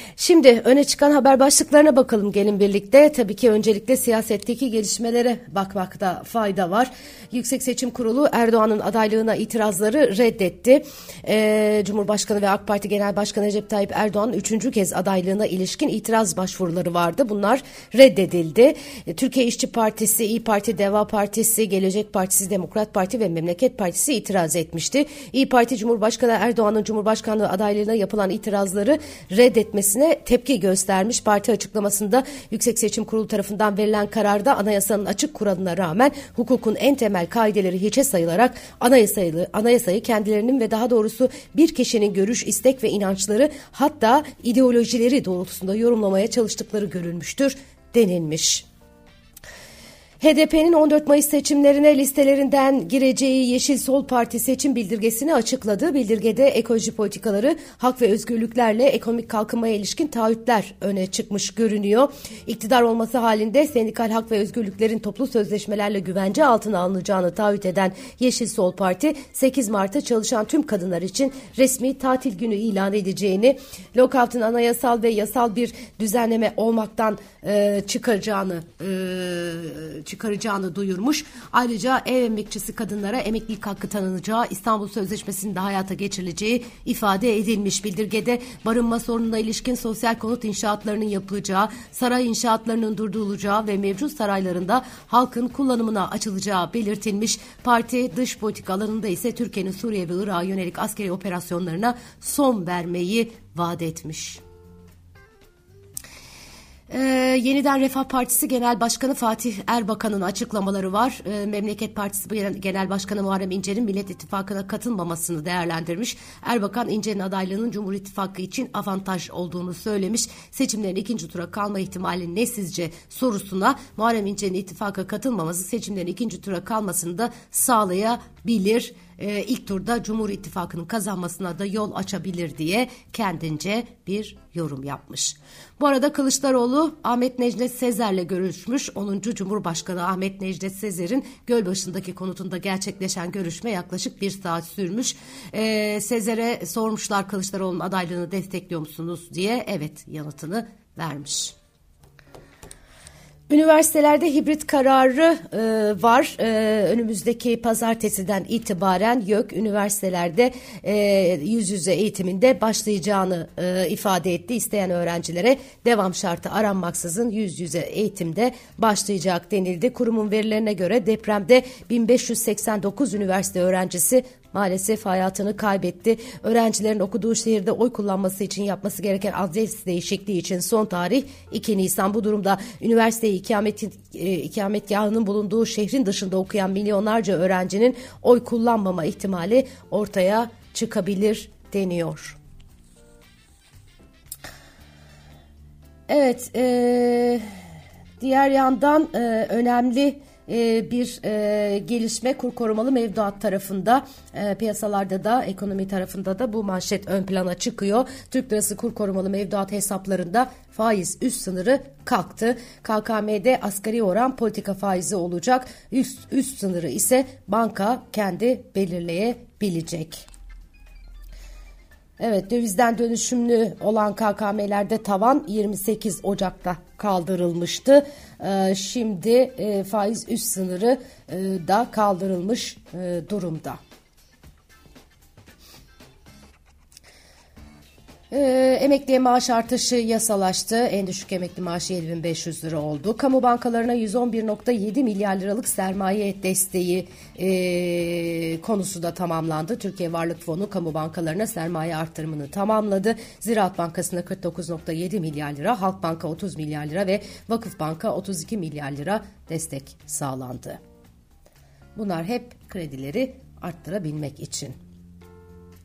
Şimdi öne çıkan haber başlıklarına bakalım gelin birlikte. Tabii ki öncelikle siyasetteki gelişmelere bakmakta fayda var. Yüksek Seçim Kurulu Erdoğan'ın adaylığına itirazları reddetti. Ee, Cumhurbaşkanı ve AK Parti Genel Başkanı Recep Tayyip Erdoğan'ın üçüncü kez adaylığına ilişkin itiraz başvuruları vardı. Bunlar reddedildi. Ee, Türkiye İşçi Partisi, İyi Parti, Deva Partisi, Gelecek Partisi, Demokrat Parti ve Memleket Partisi itiraz etmişti. İyi Parti Cumhurbaşkanı Erdoğan'ın Cumhurbaşkanlığı adaylığına yapılan itirazları reddetmesine tepki göstermiş. Parti açıklamasında Yüksek Seçim Kurulu tarafından verilen kararda anayasanın açık kuralına rağmen hukukun en temel kaideleri hiçe sayılarak anayasayı, anayasayı kendilerinin ve daha doğrusu bir kişinin görüş, istek ve inançları hatta ideolojileri doğrultusunda yorumlamaya çalıştıkları görülmüştür denilmiş. HDP'nin 14 Mayıs seçimlerine listelerinden gireceği Yeşil Sol Parti seçim bildirgesini açıkladı. Bildirgede ekoloji politikaları, hak ve özgürlüklerle ekonomik kalkınmaya ilişkin taahhütler öne çıkmış görünüyor. İktidar olması halinde sendikal hak ve özgürlüklerin toplu sözleşmelerle güvence altına alınacağını taahhüt eden Yeşil Sol Parti 8 Mart'ta çalışan tüm kadınlar için resmi tatil günü ilan edeceğini, lockout'un anayasal ve yasal bir düzenleme olmaktan e, çıkaracağını e, çıkaracağını duyurmuş. Ayrıca ev emekçisi kadınlara emeklilik hakkı tanınacağı, İstanbul Sözleşmesi'nde hayata geçirileceği ifade edilmiş. Bildirgede barınma sorununa ilişkin sosyal konut inşaatlarının yapılacağı, saray inşaatlarının durdurulacağı ve mevcut saraylarında halkın kullanımına açılacağı belirtilmiş. Parti dış politika alanında ise Türkiye'nin Suriye ve Irak'a yönelik askeri operasyonlarına son vermeyi vaat etmiş. Ee, yeniden Refah Partisi Genel Başkanı Fatih Erbakan'ın açıklamaları var. Ee, Memleket Partisi Genel Başkanı Muharrem İnce'nin Millet İttifakı'na katılmamasını değerlendirmiş. Erbakan İnce'nin adaylığının Cumhur İttifakı için avantaj olduğunu söylemiş. Seçimlerin ikinci tura kalma ihtimali ne sizce sorusuna Muharrem İnce'nin ittifaka katılmaması seçimlerin ikinci tura kalmasını da sağlayabilir e, ilk turda Cumhur İttifakı'nın kazanmasına da yol açabilir diye kendince bir yorum yapmış. Bu arada Kılıçdaroğlu Ahmet Necdet Sezer'le görüşmüş. 10. Cumhurbaşkanı Ahmet Necdet Sezer'in Gölbaşı'ndaki konutunda gerçekleşen görüşme yaklaşık bir saat sürmüş. Ee, Sezer'e sormuşlar Kılıçdaroğlu'nun adaylığını destekliyor musunuz diye evet yanıtını vermiş. Üniversitelerde hibrit kararı e, var. E, önümüzdeki pazartesiden itibaren YÖK üniversitelerde e, yüz yüze eğitiminde başlayacağını e, ifade etti. İsteyen öğrencilere devam şartı aranmaksızın yüz yüze eğitimde başlayacak denildi. Kurumun verilerine göre depremde 1589 üniversite öğrencisi maalesef hayatını kaybetti. Öğrencilerin okuduğu şehirde oy kullanması için yapması gereken adres değişikliği için son tarih 2 Nisan. Bu durumda üniversiteyi ikamet, e, ikametgahının bulunduğu şehrin dışında okuyan milyonlarca öğrencinin oy kullanmama ihtimali ortaya çıkabilir deniyor. Evet, e, diğer yandan e, önemli e, bir e, gelişme kur korumalı mevduat tarafında e, piyasalarda da ekonomi tarafında da bu manşet ön plana çıkıyor. Türk lirası kur korumalı mevduat hesaplarında faiz üst sınırı kalktı. KKM'de asgari oran politika faizi olacak. Üst, üst sınırı ise banka kendi belirleyebilecek. Evet dövizden dönüşümlü olan KKM'lerde tavan 28 Ocak'ta kaldırılmıştı. Ee, şimdi e, faiz üst sınırı e, da kaldırılmış e, durumda. Ee, emekliye maaş artışı yasalaştı. En düşük emekli maaşı 7500 lira oldu. Kamu bankalarına 111.7 milyar liralık sermaye desteği e, konusu da tamamlandı. Türkiye Varlık Fonu kamu bankalarına sermaye artırımını tamamladı. Ziraat Bankası'na 49.7 milyar lira, Halk Banka 30 milyar lira ve Vakıf Banka 32 milyar lira destek sağlandı. Bunlar hep kredileri arttırabilmek için.